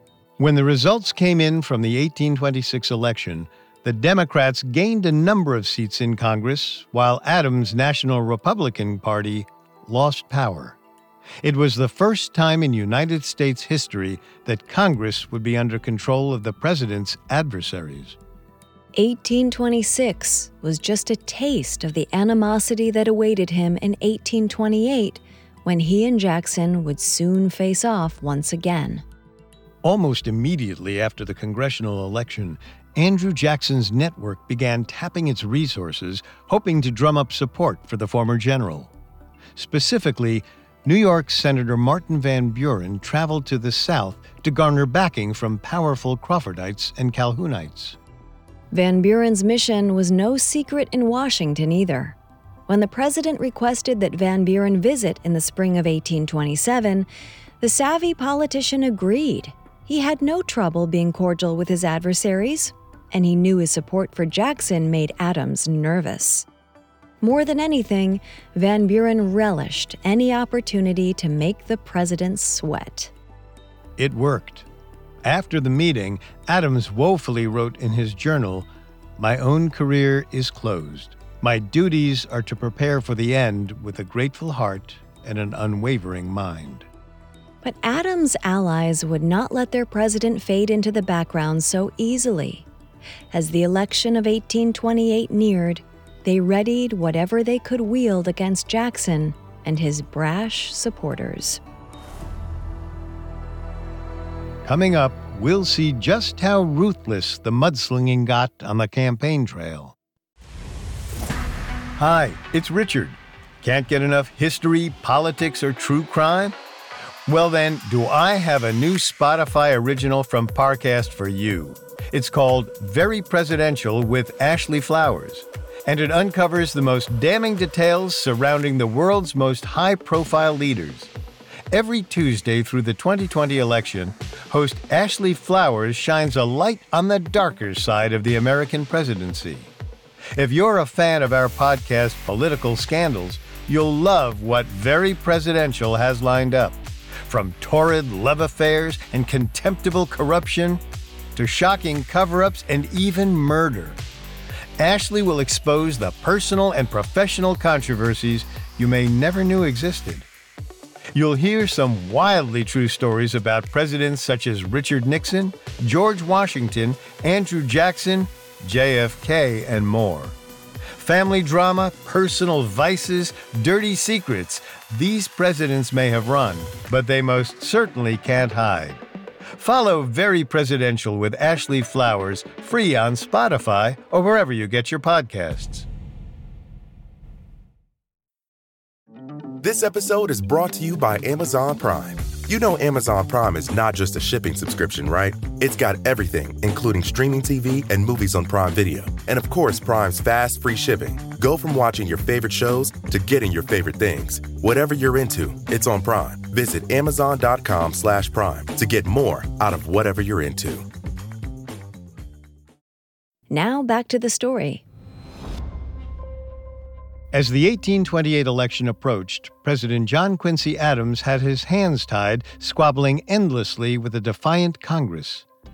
When the results came in from the 1826 election, the Democrats gained a number of seats in Congress, while Adams' National Republican Party lost power. It was the first time in United States history that Congress would be under control of the president's adversaries. 1826 was just a taste of the animosity that awaited him in 1828 when he and Jackson would soon face off once again. Almost immediately after the congressional election, Andrew Jackson's network began tapping its resources, hoping to drum up support for the former general. Specifically, New York Senator Martin Van Buren traveled to the South to garner backing from powerful Crawfordites and Calhounites. Van Buren's mission was no secret in Washington either. When the president requested that Van Buren visit in the spring of 1827, the savvy politician agreed. He had no trouble being cordial with his adversaries, and he knew his support for Jackson made Adams nervous. More than anything, Van Buren relished any opportunity to make the president sweat. It worked. After the meeting, Adams woefully wrote in his journal My own career is closed. My duties are to prepare for the end with a grateful heart and an unwavering mind. But Adams' allies would not let their president fade into the background so easily. As the election of 1828 neared, they readied whatever they could wield against Jackson and his brash supporters. Coming up, we'll see just how ruthless the mudslinging got on the campaign trail. Hi, it's Richard. Can't get enough history, politics, or true crime? Well, then, do I have a new Spotify original from Parcast for you? It's called Very Presidential with Ashley Flowers and it uncovers the most damning details surrounding the world's most high profile leaders. Every Tuesday through the 2020 election, host Ashley Flowers shines a light on the darker side of the American presidency. If you're a fan of our podcast, Political Scandals, you'll love what Very Presidential has lined up. From torrid love affairs and contemptible corruption to shocking cover ups and even murder. Ashley will expose the personal and professional controversies you may never knew existed. You'll hear some wildly true stories about presidents such as Richard Nixon, George Washington, Andrew Jackson, JFK, and more. Family drama, personal vices, dirty secrets, these presidents may have run, but they most certainly can't hide. Follow Very Presidential with Ashley Flowers free on Spotify or wherever you get your podcasts. This episode is brought to you by Amazon Prime. You know Amazon Prime is not just a shipping subscription, right? It's got everything, including streaming TV and movies on Prime Video. And of course, Prime's fast, free shipping. Go from watching your favorite shows to getting your favorite things. Whatever you're into, it's on Prime. Visit amazon.com slash prime to get more out of whatever you're into. Now back to the story. As the 1828 election approached, President John Quincy Adams had his hands tied, squabbling endlessly with a defiant Congress.